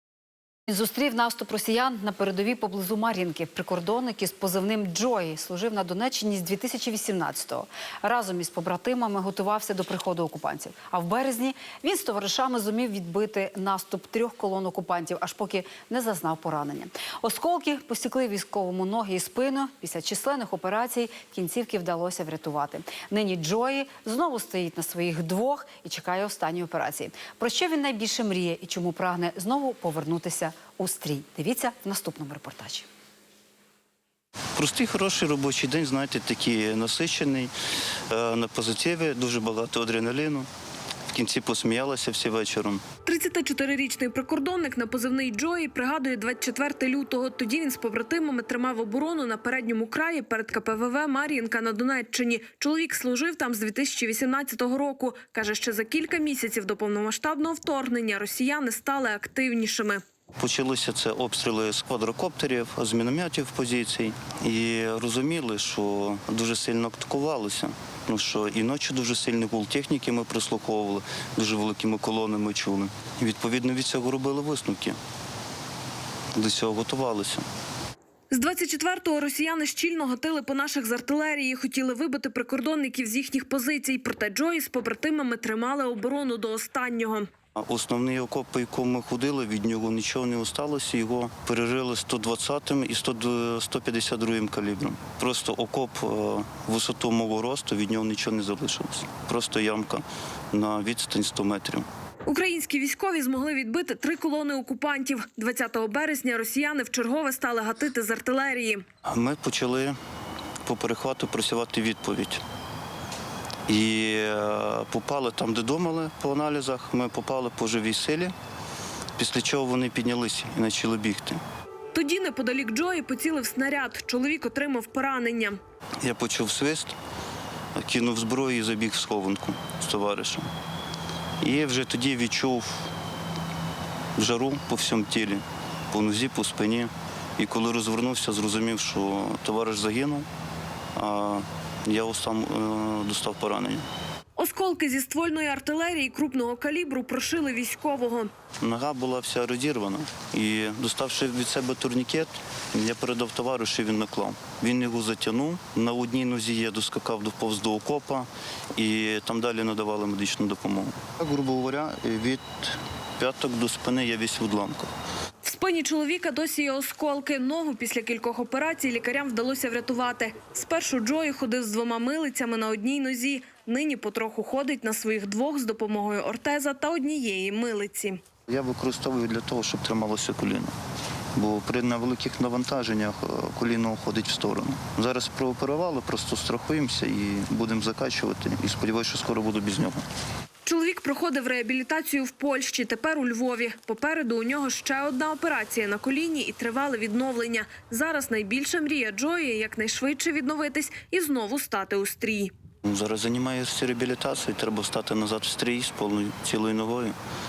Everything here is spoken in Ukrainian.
Зустрів наступ росіян на передовій поблизу Мар'їнки. Прикордонник із позивним Джої служив на Донеччині з 2018-го. Разом із побратимами готувався до приходу окупантів. А в березні він з товаришами зумів відбити наступ трьох колон окупантів, аж поки не зазнав поранення. Осколки посікли військовому ноги і спину. Після численних операцій кінцівки вдалося врятувати. Нині Джої знову стоїть на своїх двох і чекає останньої операції. Про що він найбільше мріє і чому прагне знову повернутися у стрій? Дивіться в наступному репортажі. Простий, хороший робочий день, знаєте, такий насичений, е, на позитиві, дуже багато адреналіну. В кінці посміялися всі вечором. 34-річний прикордонник на позивний Джої пригадує 24 лютого. Тоді він з побратимами тримав оборону на передньому краї перед КПВВ Мар'їнка на Донеччині. Чоловік служив там з 2018 року. Каже, ще за кілька місяців до повномасштабного вторгнення росіяни стали активнішими. Почалися це обстріли з квадрокоптерів, з мінометів позицій. І розуміли, що дуже сильно атакувалися. Ну що і ночі дуже сильний гул техніки ми прислуховували, дуже великими колонами чули. І відповідно від цього робили висновки. До цього готувалися. З 24-го росіяни щільно гатили по наших з артилерії, хотіли вибити прикордонників з їхніх позицій. Проте Джої з побратимами тримали оборону до останнього. Основний окоп, по якому ми ходили, від нього нічого не осталося. Його пережили 120-м і 100 152-м калібром. Просто окоп е, висоту мого росту, від нього нічого не залишилося. Просто ямка на відстань 100 метрів. Українські військові змогли відбити три колони окупантів. 20 березня росіяни вчергове стали гатити з артилерії. Ми почали по перехвату працювати відповідь. І е, попали там, де думали по аналізах. Ми попали по живій силі, після чого вони піднялися і почали бігти. Тоді неподалік Джої поцілив снаряд. Чоловік отримав поранення. Я почув свист, кинув зброю і забіг в схованку з товаришем. І вже тоді відчув жару по всьому тілі, по нозі, по спині. І коли розвернувся, зрозумів, що товариш загинув, а я ось там е, достав поранення. Осколки зі ствольної артилерії крупного калібру прошили військового. Нога була вся розірвана. І доставши від себе турнікет, я передав товаришу, він наклав. Він його затягнув. На одній нозі я доскакав до повз до окопа і там далі надавали медичну допомогу. Грубо говоря, від п'яток до спини я весь в удламках. Спині чоловіка досі є осколки. Ногу після кількох операцій лікарям вдалося врятувати. Спершу Джої ходив з двома милицями на одній нозі. Нині потроху ходить на своїх двох з допомогою ортеза та однієї милиці. Я використовую для того, щоб трималося коліно. Бо при невеликих навантаженнях е, коліно уходить в сторону. Зараз прооперували, просто страхуємося і будемо закачувати. І сподіваюся, що скоро буду без нього. Чоловік проходив реабілітацію в Польщі, тепер у Львові. Попереду у нього ще одна операція на коліні і тривале відновлення. Зараз найбільша мрія Джої – якнайшвидше відновитись і знову стати у стрій. Ну, Зараз займаюся реабілітацією, треба стати назад в стрій з повною цілою ногою.